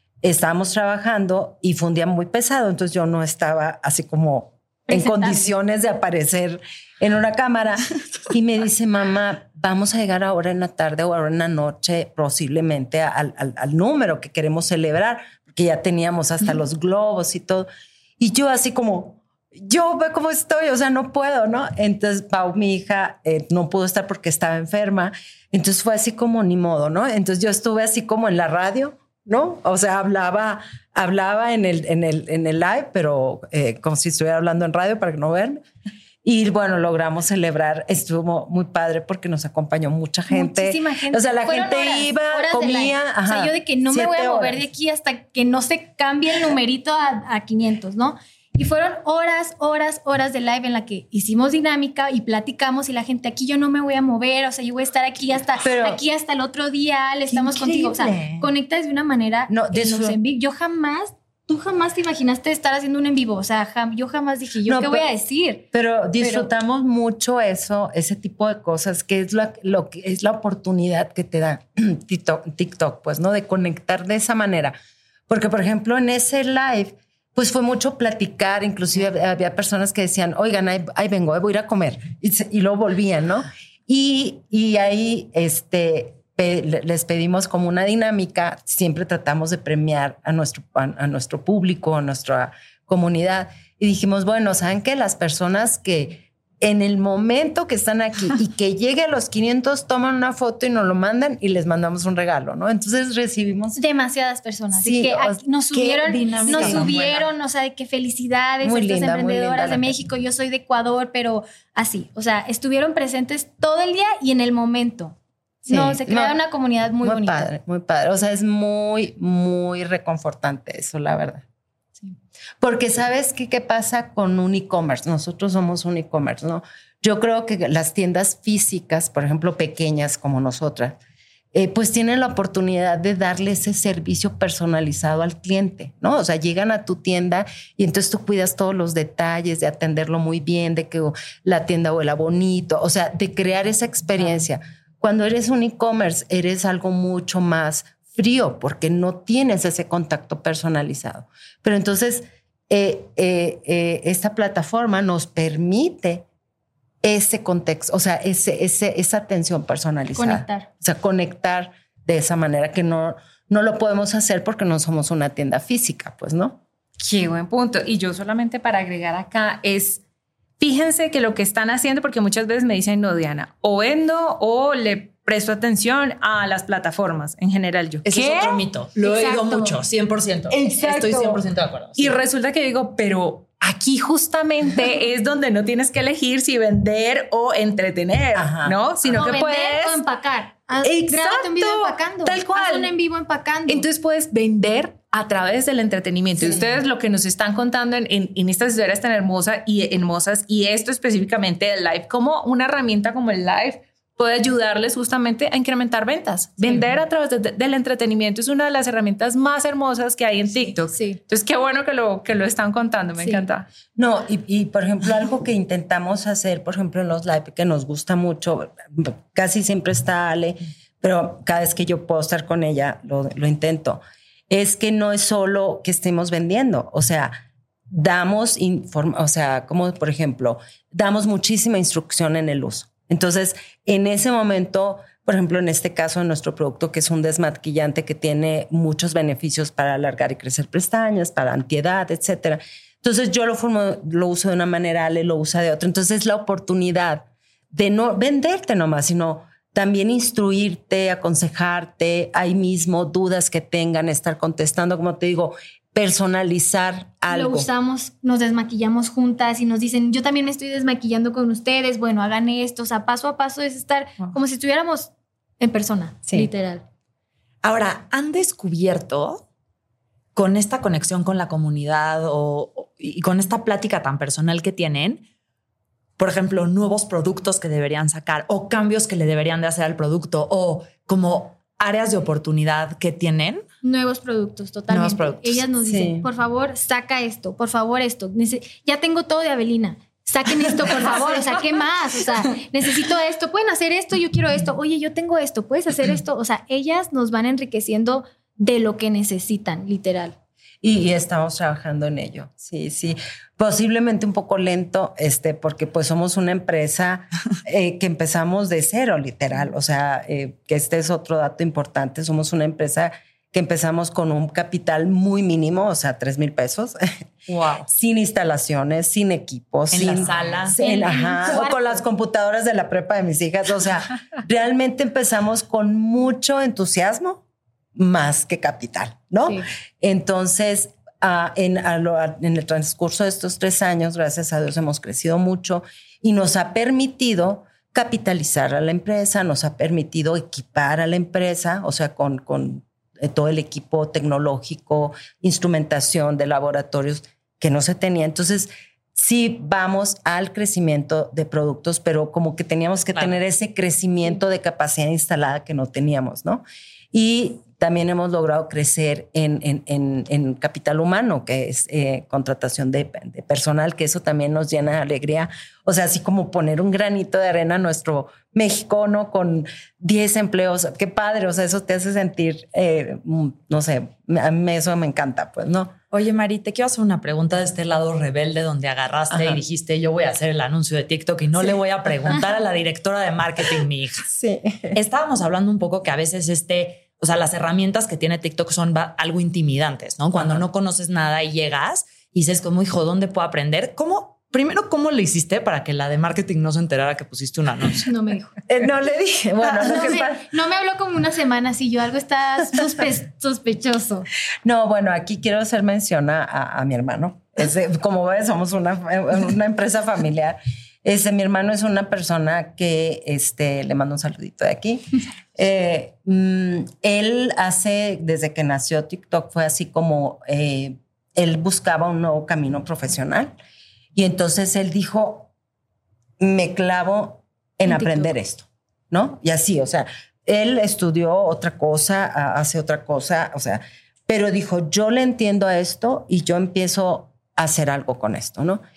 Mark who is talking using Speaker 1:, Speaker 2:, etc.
Speaker 1: estábamos trabajando y fue un día muy pesado, entonces yo no estaba así como en condiciones de aparecer en una cámara. Y me dice, mamá, vamos a llegar ahora en la tarde o ahora en la noche, posiblemente al, al, número que queremos celebrar, porque ya teníamos hasta los globos y todo. Y yo así como, yo ve cómo estoy, o sea, no puedo, ¿no? Entonces, Pau, mi hija, eh, no pudo estar porque estaba enferma. Entonces fue así como ni modo, ¿no? Entonces yo estuve así como en la radio ¿no? O sea, hablaba, hablaba en el, en el, en el live, pero eh, como si estuviera hablando en radio para que no vean. Y bueno, logramos celebrar, estuvo muy padre porque nos acompañó mucha gente.
Speaker 2: Muchísima gente.
Speaker 1: O sea, la gente iba, comía.
Speaker 2: o sea, yo de que no me voy a mover de aquí hasta que no se cambie el numerito a, a 500, ¿no? Y fueron horas, horas, horas de live en la que hicimos dinámica y platicamos y la gente aquí yo no me voy a mover, o sea, yo voy a estar aquí hasta aquí hasta el otro día, le estamos contigo, o sea, conectas de una manera no, de en vivo. Yo jamás Tú jamás te imaginaste estar haciendo un en vivo, o sea, yo jamás dije, ¿yo qué voy a decir?
Speaker 1: Pero disfrutamos mucho eso, ese tipo de cosas, que es lo, lo que es la oportunidad que te da TikTok, pues, ¿no? De conectar de esa manera. Porque, por ejemplo, en ese live, pues fue mucho platicar, inclusive había personas que decían, oigan, ahí, vengo, voy a ir a comer, y, luego volvían, ¿no? Y, y ahí este, les pedimos como una dinámica, siempre tratamos de premiar a nuestro, a nuestro público, a nuestra comunidad, y dijimos, bueno, ¿saben que Las personas que en el momento que están aquí y que llegue a los 500, toman una foto y nos lo mandan y les mandamos un regalo, ¿no? Entonces recibimos
Speaker 2: demasiadas personas. Sí, que nos subieron, nos subieron, o sea, de qué felicidades muy estas emprendedoras de México. Yo soy de Ecuador, pero así, o sea, estuvieron presentes todo el día y en el momento. no, se crea una comunidad muy, muy bonita.
Speaker 1: Padre, muy padre. O sea, es muy, muy reconfortante eso, la verdad. Porque sabes qué, qué pasa con un e-commerce. Nosotros somos un e-commerce, ¿no? Yo creo que las tiendas físicas, por ejemplo, pequeñas como nosotras, eh, pues tienen la oportunidad de darle ese servicio personalizado al cliente, ¿no? O sea, llegan a tu tienda y entonces tú cuidas todos los detalles, de atenderlo muy bien, de que la tienda huela bonito, o sea, de crear esa experiencia. Cuando eres un e-commerce, eres algo mucho más frío porque no tienes ese contacto personalizado. Pero entonces, eh, eh, eh, esta plataforma nos permite ese contexto, o sea, ese, ese, esa atención personalizada.
Speaker 2: Conectar.
Speaker 1: O sea, conectar de esa manera que no, no lo podemos hacer porque no somos una tienda física, pues, ¿no?
Speaker 3: Qué buen punto. Y yo solamente para agregar acá es, fíjense que lo que están haciendo, porque muchas veces me dicen, no, Diana, o vendo o le presto atención a las plataformas en general. Yo,
Speaker 4: Ese
Speaker 3: ¿qué?
Speaker 4: es otro mito. Lo he
Speaker 2: Exacto.
Speaker 4: oído mucho, 100%.
Speaker 3: Exacto.
Speaker 4: Estoy 100% de acuerdo.
Speaker 3: Y
Speaker 4: Sí.
Speaker 3: resulta que digo, pero aquí justamente es donde no tienes que elegir si vender o entretener,
Speaker 1: Ajá.
Speaker 3: ¿no? Sino
Speaker 2: o
Speaker 3: que
Speaker 2: vender
Speaker 3: puedes...
Speaker 2: o empacar. Haz-
Speaker 3: Exacto,
Speaker 2: un video empacando.
Speaker 3: tal cual.
Speaker 2: Haz un en vivo empacando.
Speaker 3: Entonces puedes vender a través del entretenimiento. Y ustedes lo que nos están contando en, en, en estas historias tan hermosas y hermosas, y esto específicamente del live, como una herramienta como el live puede ayudarles justamente a incrementar ventas. Vender a través de- de- del entretenimiento es una de las herramientas más hermosas que hay en TikTok.
Speaker 2: sí.
Speaker 3: Entonces, qué bueno que lo, que lo están contando, me
Speaker 2: Sí.
Speaker 3: encanta.
Speaker 1: No, y, y, por ejemplo, algo que intentamos hacer, por ejemplo, en los live, que nos gusta mucho, casi siempre está Ale, pero cada vez que yo puedo estar con ella, lo, lo intento, es que no es solo que estemos vendiendo, o sea, damos, inform o sea, como por ejemplo, damos muchísima instrucción en el uso. Entonces, en ese momento, por ejemplo, en este caso, nuestro producto, que es un desmaquillante que tiene muchos beneficios para alargar y crecer pestañas, para antiedad, etcétera. Entonces, yo lo, formo, lo uso de una manera, Ale lo usa de otra. Entonces, es la oportunidad de no venderte nomás, sino también instruirte, aconsejarte, ahí mismo, dudas que tengan, estar contestando, como te digo, personalizar algo.
Speaker 2: Lo usamos, nos desmaquillamos juntas y nos dicen, yo también me estoy desmaquillando con ustedes, bueno, hagan esto, o sea, paso a paso es estar como si estuviéramos en persona,
Speaker 1: Sí.
Speaker 2: literal.
Speaker 4: Ahora, ¿han descubierto con esta conexión con la comunidad o, o- y con esta plática tan personal que tienen, por ejemplo, nuevos productos que deberían sacar o cambios que le deberían de hacer al producto o como áreas de oportunidad que tienen?
Speaker 2: Nuevos productos, totalmente.
Speaker 4: Nuevos productos.
Speaker 2: Ellas nos
Speaker 1: Sí.
Speaker 2: dicen, por favor, saca esto, por favor, esto. Ya tengo todo de Avelina. Saquen esto, por favor. O sea, ¿qué más? O sea, necesito esto. Pueden hacer esto, yo quiero esto. Oye, yo tengo esto. ¿Puedes hacer esto? O sea, ellas nos van enriqueciendo de lo que necesitan, literal.
Speaker 1: Y, estamos trabajando en ello. Sí, sí. Posiblemente un poco lento, este, porque pues somos una empresa eh, que empezamos de cero, literal. O sea, eh, que este es otro dato importante. Somos una empresa que empezamos con un capital muy mínimo, o sea, tres mil pesos,
Speaker 4: Wow.
Speaker 1: sin instalaciones, sin equipos,
Speaker 4: En
Speaker 1: sin
Speaker 4: la sala.
Speaker 1: sin-
Speaker 2: En- en
Speaker 1: ajá,
Speaker 2: un
Speaker 1: o con las computadoras de la prepa de mis hijas. O sea, realmente empezamos con mucho entusiasmo más que capital, ¿no?
Speaker 2: Sí.
Speaker 1: Entonces, ah, en, a lo- a- en el transcurso de estos tres años, gracias a Dios, hemos crecido mucho y nos ha permitido capitalizar a la empresa, nos ha permitido equipar a la empresa, o sea, con, con eh, todo el equipo tecnológico, instrumentación de laboratorios que no se tenía. Entonces, sí vamos al crecimiento de productos, pero como que teníamos que
Speaker 4: Claro.
Speaker 1: tener ese crecimiento de capacidad instalada que no teníamos, ¿no? Y también hemos logrado crecer en, en- en- en capital humano, que es eh, contratación de, de personal, que eso también nos llena de alegría. O sea, así como poner un granito de arena a nuestro México, ¿no? Con 10 empleos. Qué padre, o sea, eso te hace sentir, eh, mm, no sé, a mí eso me encanta, pues, ¿no?
Speaker 4: Oye, Mari, te quiero hacer una pregunta de este lado rebelde donde agarraste
Speaker 1: Ajá.
Speaker 4: y dijiste, yo voy a hacer el anuncio de TikTok y no le voy a preguntar a la directora de marketing, mi hija.
Speaker 1: Sí.
Speaker 4: Estábamos hablando un poco que a veces este, o sea, las herramientas que tiene TikTok son algo intimidantes, ¿no? Cuando
Speaker 1: Ajá.
Speaker 4: no conoces nada y llegas y dices como, hijo, ¿dónde puedo aprender? ¿Cómo? Primero, ¿cómo le hiciste para que la de marketing no se enterara que pusiste un anuncio?
Speaker 2: No me dijo.
Speaker 1: Eh, no le dije, bueno,
Speaker 2: no,
Speaker 1: que
Speaker 2: me, no me habló como una semana así, yo algo está sospe- sospechoso.
Speaker 1: No, bueno, aquí quiero hacer mención a, a- a mi hermano. Como ves, somos una, una empresa familiar. Ese, mi hermano es una persona que este, le mando un saludito de aquí. Eh, mm, él hace, desde que nació TikTok, fue así como eh, él buscaba un nuevo camino profesional. Y entonces él dijo, me clavo en
Speaker 2: En
Speaker 1: aprender esto, ¿no? Y así, o sea, él estudió otra cosa, hace otra cosa, o sea, pero dijo, yo le entiendo a esto y yo empiezo a hacer algo con esto, ¿no?